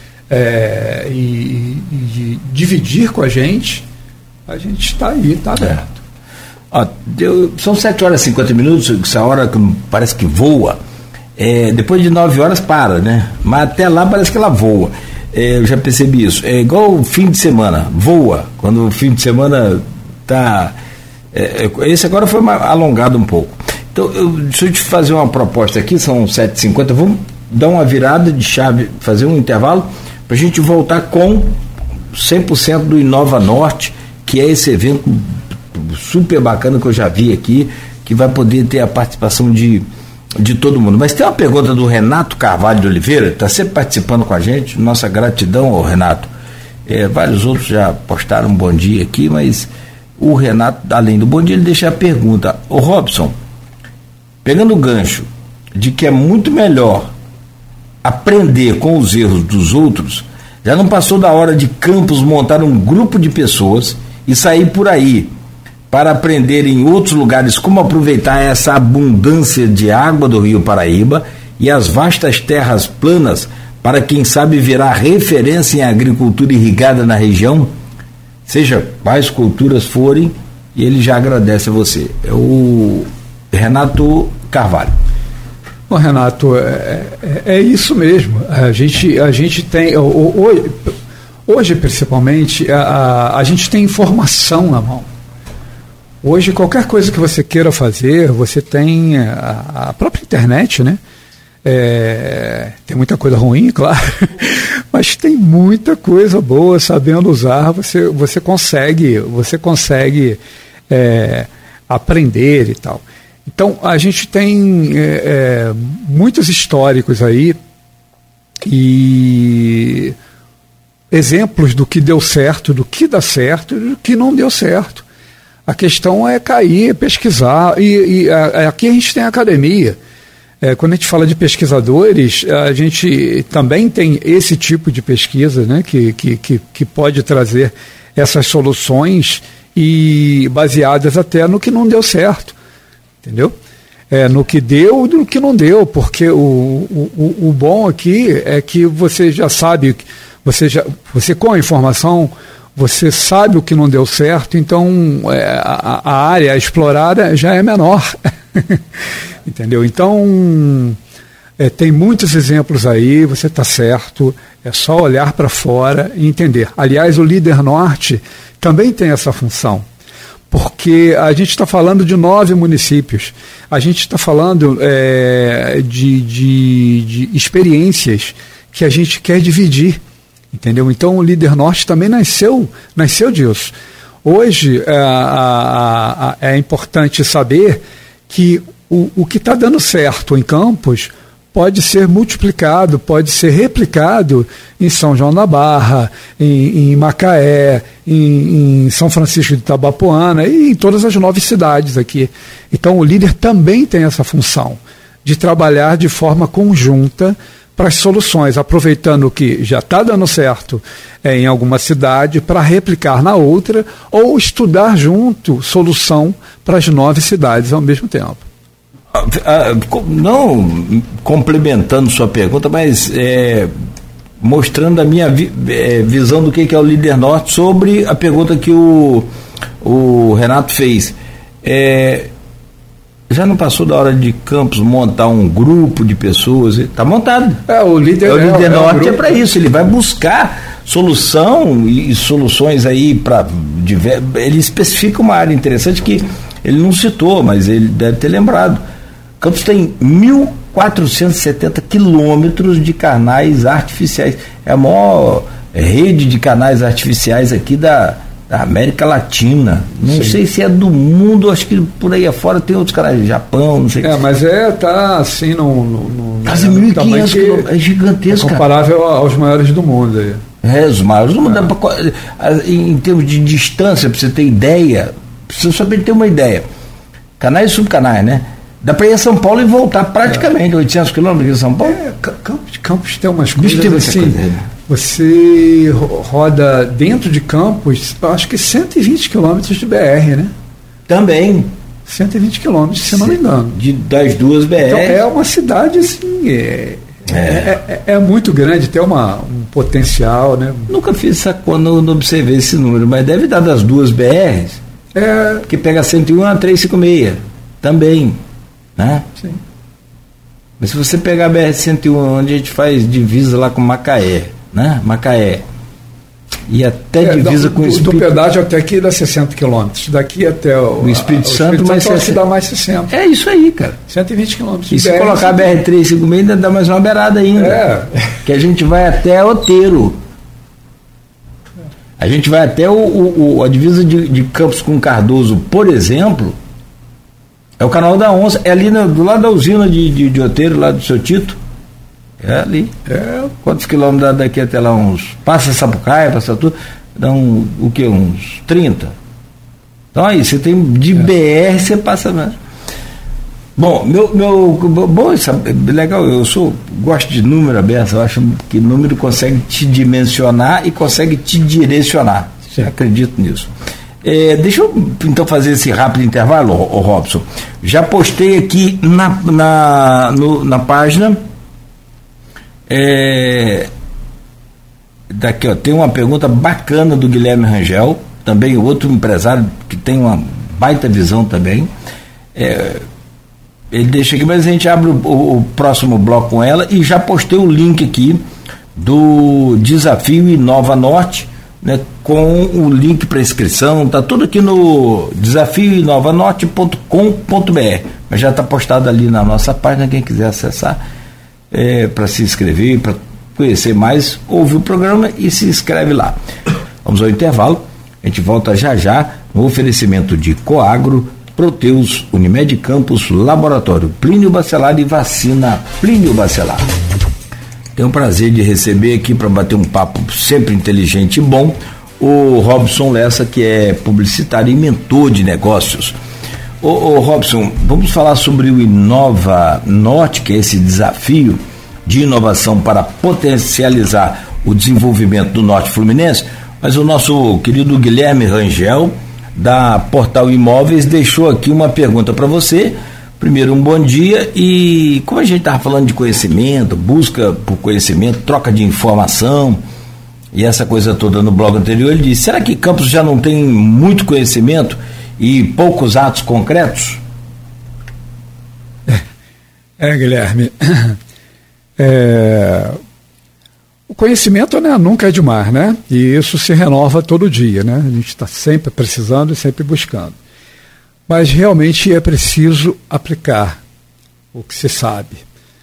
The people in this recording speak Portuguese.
é, e, e, de dividir com a gente, a gente está aí, está é. aberto. É. Ó, deu, são 7 horas e 50 minutos, essa hora que parece que voa. É, depois de 9 horas para, né? Mas até lá parece que ela voa. É, eu já percebi isso. É igual o fim de semana, voa. Quando o fim de semana tá. É, esse agora foi alongado um pouco. Então, eu, deixa eu te fazer uma proposta aqui, são 7h50, vamos dar uma virada de chave, fazer um intervalo, para a gente voltar com 100% do Inova Norte, que é esse evento super bacana que eu já vi aqui, que vai poder ter a participação de, de todo mundo. Mas tem uma pergunta do Renato Carvalho de Oliveira, está sempre participando com a gente, nossa gratidão ao Renato. É, vários outros já postaram um bom dia aqui, mas o Renato, além do bom dia, ele deixa a pergunta. Ô Robson, pegando o gancho de que é muito melhor aprender com os erros dos outros, já não passou da hora de Campos montar um grupo de pessoas e sair por aí para aprender em outros lugares como aproveitar essa abundância de água do Rio Paraíba e as vastas terras planas para quem sabe virar referência em agricultura irrigada na região, seja quais culturas forem, e ele já agradece a você. É o Renato Carvalho. Bom, Renato, é, é, é, isso mesmo. A gente, a gente tem. Hoje, hoje principalmente, a, a gente tem informação na mão. Hoje, qualquer coisa que você queira fazer, você tem a, a própria internet, né? É, tem muita coisa ruim, claro, mas tem muita coisa boa. Sabendo usar, você, você consegue, você consegue é, aprender e tal. Então, a gente tem é, é, muitos históricos aí e exemplos do que deu certo, do que dá certo do que não deu certo. A questão é cair, pesquisar, e, e a, aqui a gente tem a academia. É, quando a gente fala de pesquisadores, a gente também tem esse tipo de pesquisa né, que, que, que, que pode trazer essas soluções e baseadas até no que não deu certo entendeu? É, no que deu e no que não deu, porque o, o, o bom aqui é que você já sabe, você já, você com a informação, você sabe o que não deu certo, então é, a, a, área explorada já é menor. Entendeu? Então, é, tem muitos exemplos aí, você está certo, é só olhar para fora e entender. Aliás, o líder norte também tem essa função, porque a gente está falando de nove municípios, a gente está falando é, de, de, de experiências que a gente quer dividir. Entendeu? Então o líder norte também nasceu, nasceu disso. Hoje é, é importante saber que o, o que está dando certo em Campos pode ser multiplicado, pode ser replicado em São João da Barra, em, em Macaé, em, em, São Francisco de Itabapoana e em todas as nove cidades aqui. Então o líder também tem essa função de trabalhar de forma conjunta para as soluções, aproveitando o que já está dando certo é, em alguma cidade para replicar na outra ou estudar junto solução para as nove cidades ao mesmo tempo. Ah, ah, não complementando sua pergunta, mas é, mostrando a minha vi, é, visão do que, é o líder norte sobre a pergunta que o, o Renato fez. É, já não passou da hora de Campos montar um grupo de pessoas? Está montado. É, o líder, é, o líder é, norte é, é para isso. Ele vai buscar solução e, e soluções aí para. Ele especifica uma área interessante que ele não citou, mas ele deve ter lembrado. Campos tem 1.470 quilômetros de canais artificiais. É a maior rede de canais artificiais aqui da, da América Latina. Não Sim. sei se é do mundo, acho que por aí afora tem outros canais, Japão, não sei. É, mas é, tá assim no. no, no Quase 1.500 é gigantesco. É comparável aos maiores do mundo aí. É, os maiores do mundo. É. Em termos de distância, para você ter ideia, precisa saber ter uma ideia. Canais e subcanais, né? Dá para ir a São Paulo e voltar praticamente, é. 800 quilômetros de São Paulo. É, Campos, Campos tem umas coisas tem assim. Coisa, né? Você roda dentro de Campos, acho que 120 quilômetros de BR, né? Também. 120 quilômetros, se não me engano. De, das duas BR. Então é uma cidade assim. É, é. é, é, é muito grande, tem uma, um potencial, né? Nunca fiz essa conta, não, não observei esse número, mas deve dar das duas BRs. É. Que pega 101 a 356. Também. Né? Sim. Mas se você pegar a BR-101, onde a gente faz divisa lá com Macaé, né? Macaé. E até é, divisa com o Espírito Do pedágio até aqui dá 60 quilômetros. Daqui até o, o Espírito a, Santo, mais 60. dá mais 60. É isso aí, cara. 120 quilômetros. E se BR, colocar a BR-356 ainda dá mais uma beirada ainda. É. Que a gente vai até Oteiro. A gente vai até o, o a divisa de, de Campos com Cardoso, por exemplo, é o canal da Onça, é ali no, do lado da usina de, de, de Oteiro, lá do seu Tito. É ali. É, quantos quilômetros daqui até lá? Uns. Passa Sapucaia, passa tudo. Dão o que? Uns 30. Então aí, você tem de é. BR, você passa. Né? Bom, meu, meu bom, sabe, legal, eu sou, gosto de número aberto, eu acho que número consegue te dimensionar e consegue te direcionar. Sim. Acredito nisso. É, deixa eu então fazer esse rápido intervalo, Robson. Já postei aqui na, na, no, na página é, daqui, ó, tem uma pergunta bacana do Guilherme Rangel, também outro empresário que tem uma baita visão também. É, ele deixa aqui, mas a gente abre o, o, o, próximo bloco com ela e já postei o link aqui do Desafio Inova Norte, né, com o link para inscrição, tá tudo aqui no desafioinovanorte.com.br, mas já está postado ali na nossa página, quem quiser acessar é, para se inscrever, para conhecer mais, ouve o programa e se inscreve lá. Vamos ao intervalo, a gente volta já já no oferecimento de Coagro, Proteus, Unimed Campos, Laboratório Plínio Bacelar e Vacina Plínio Bacelar. Tenho o prazer de receber aqui para bater um papo sempre inteligente e bom o Robson Lessa, que é publicitário e mentor de negócios. Ô, ô, Robson, vamos falar sobre o Inova Norte, que é esse desafio de inovação para potencializar o desenvolvimento do Norte Fluminense, mas o nosso querido Guilherme Rangel, da Portal Imóveis, deixou aqui uma pergunta para você. Primeiro, um bom dia. E como a gente estava falando de conhecimento, busca por conhecimento, troca de informação, e essa coisa toda no blog anterior, ele disse: será que Campos já não tem muito conhecimento e poucos atos concretos? É, Guilherme. É, o conhecimento né, nunca é demais, né? E isso se renova todo dia, né? A gente está sempre precisando e sempre buscando. Mas realmente é preciso aplicar o que se sabe.